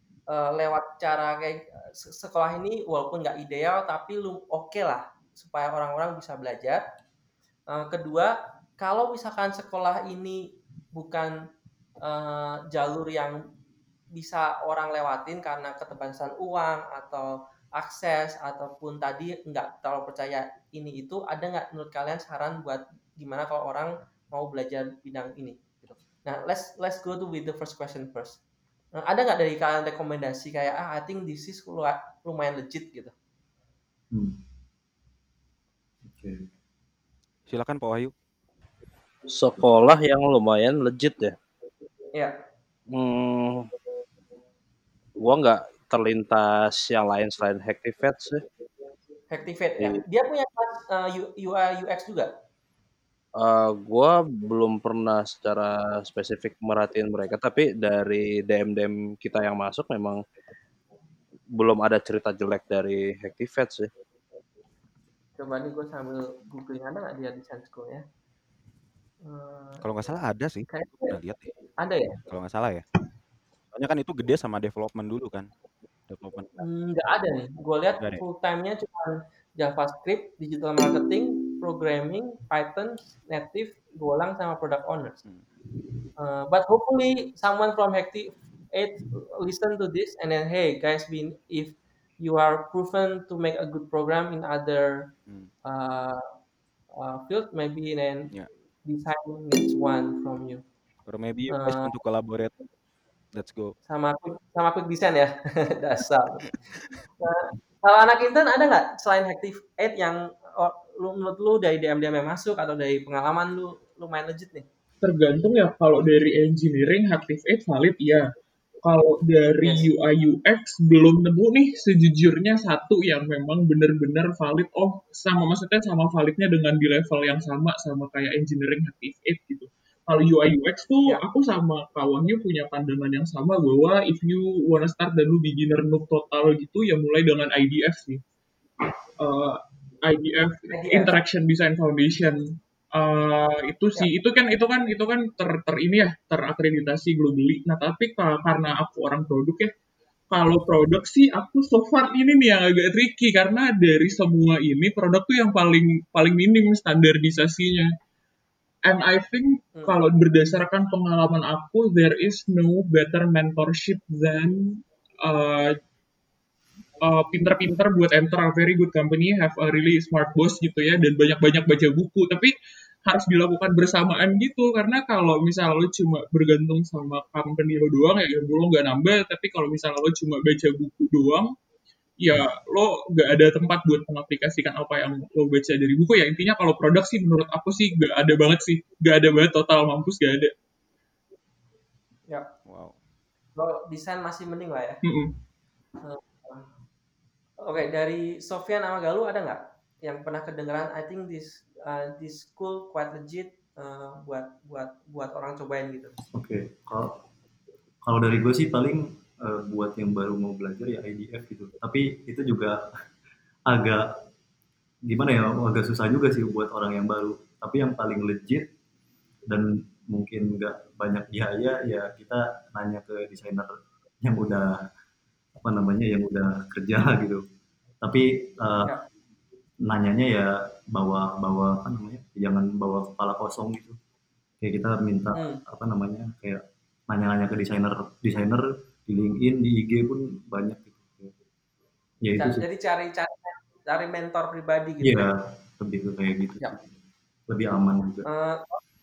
uh, lewat cara kayak se- sekolah ini walaupun nggak ideal, tapi lu oke lah supaya orang-orang bisa belajar. Uh, kedua, kalau misalkan sekolah ini bukan uh, jalur yang bisa orang lewatin karena keterbatasan uang atau akses ataupun tadi nggak terlalu percaya ini itu ada nggak menurut kalian saran buat gimana kalau orang mau belajar bidang ini. Nah, let's let's go to with the first question first. Nah, ada nggak dari kalian rekomendasi kayak ah I think this is lu- lumayan legit gitu. Hmm. Oke. Silakan Pak Wahyu. Sekolah yang lumayan legit ya. Ya, Hmm, gua nggak terlintas yang lain selain Hacktivate sih. Hacktivate ya. Iya. Dia punya kelas uh, U- UI UX juga. Eh, gua belum pernah secara spesifik merhatiin mereka, tapi dari DM-DM kita yang masuk memang belum ada cerita jelek dari Hacktivate sih. Coba nih gue sambil googling ada nggak dia design school ya? Eh, Kalau nggak salah ada sih. kayaknya Pernah lihat deh. ada ya? Kalau nggak salah ya. Soalnya kan itu gede sama development dulu kan. Development. Hmm, Nggak ada nih. Gue lihat Nggak ada ya? full time-nya cuma JavaScript, digital marketing, programming, Python, native, Golang sama product owners. Hmm. Uh, but hopefully someone from Hacti 8 listen to this and then hey guys, we, if you are proven to make a good program in other Hmm. uh, uh, field, maybe then Ya. design needs one from you. Or maybe you guys Uh, want to collaborate. Let's go. sama quick, sama quick design ya dasar Nah, kalau anak intern ada nggak selain Active 8 yang lu, menurut lu dari DM DM yang masuk atau dari pengalaman lu lumayan legit nih? Tergantung ya kalau dari engineering Activate valid ya kalau dari Yes. UI UX belum nemu nih sejujurnya satu yang memang benar-benar valid. Oh sama maksudnya sama validnya dengan di level yang sama sama kayak engineering Activate gitu. Kalau UI UX tuh Ya. aku sama Kak Wahyu punya pandangan yang sama bahwa if you wanna start dan lu beginner noob total gitu ya mulai dengan IDF sih. Eh, IDF IDF. Interaction Design Foundation. Eh, itu sih itu kan itu kan itu kan ter, ter ini ya terakreditasi globally. Nah tapi ka- karena aku orang produk ya kalau produk sih aku so far ini nih yang agak tricky. Karena dari semua ini produk tuh yang paling paling minim standarisasinya. And I think Hmm. kalau berdasarkan pengalaman aku there is no better mentorship than uh, uh, pinter-pinter buat enter a very good company have a really smart boss gitu ya dan banyak-banyak baca buku tapi harus dilakukan bersamaan gitu karena kalau misal lo cuma bergantung sama company lo doang ya ilmu lo nggak nambah tapi kalau misal lo cuma baca buku doang ya lo nggak ada tempat buat mengaplikasikan apa yang lo baca dari buku ya intinya kalau produk sih menurut aku sih nggak ada banget sih nggak ada banget total mampus nggak ada Ya. Wow. Kalau desain masih mending lah ya. Mm-mm. Oke, dari Sofian sama Galuh ada nggak yang pernah kedengeran? I think this uh, this school quite legit uh, buat buat buat orang cobain gitu. Oke, kalau kalau dari gue sih paling eh, buat yang baru mau belajar ya IDF gitu. Tapi itu juga agak gimana ya, agak susah juga sih buat orang yang baru. Tapi yang paling legit dan mungkin nggak banyak biaya ya kita nanya ke desainer yang udah apa namanya yang udah kerja gitu. Tapi eh, Ya. nanyanya ya bawa bawa apa namanya jangan bawa kepala kosong gitu kayak kita minta Hmm. apa namanya kayak nanya-nanya ke desainer desainer di LinkedIn di IG pun banyak gitu ya itu Jadi cari cari cari mentor pribadi gitu. iya lebih ke kayak gitu Ya. lebih aman juga Uh,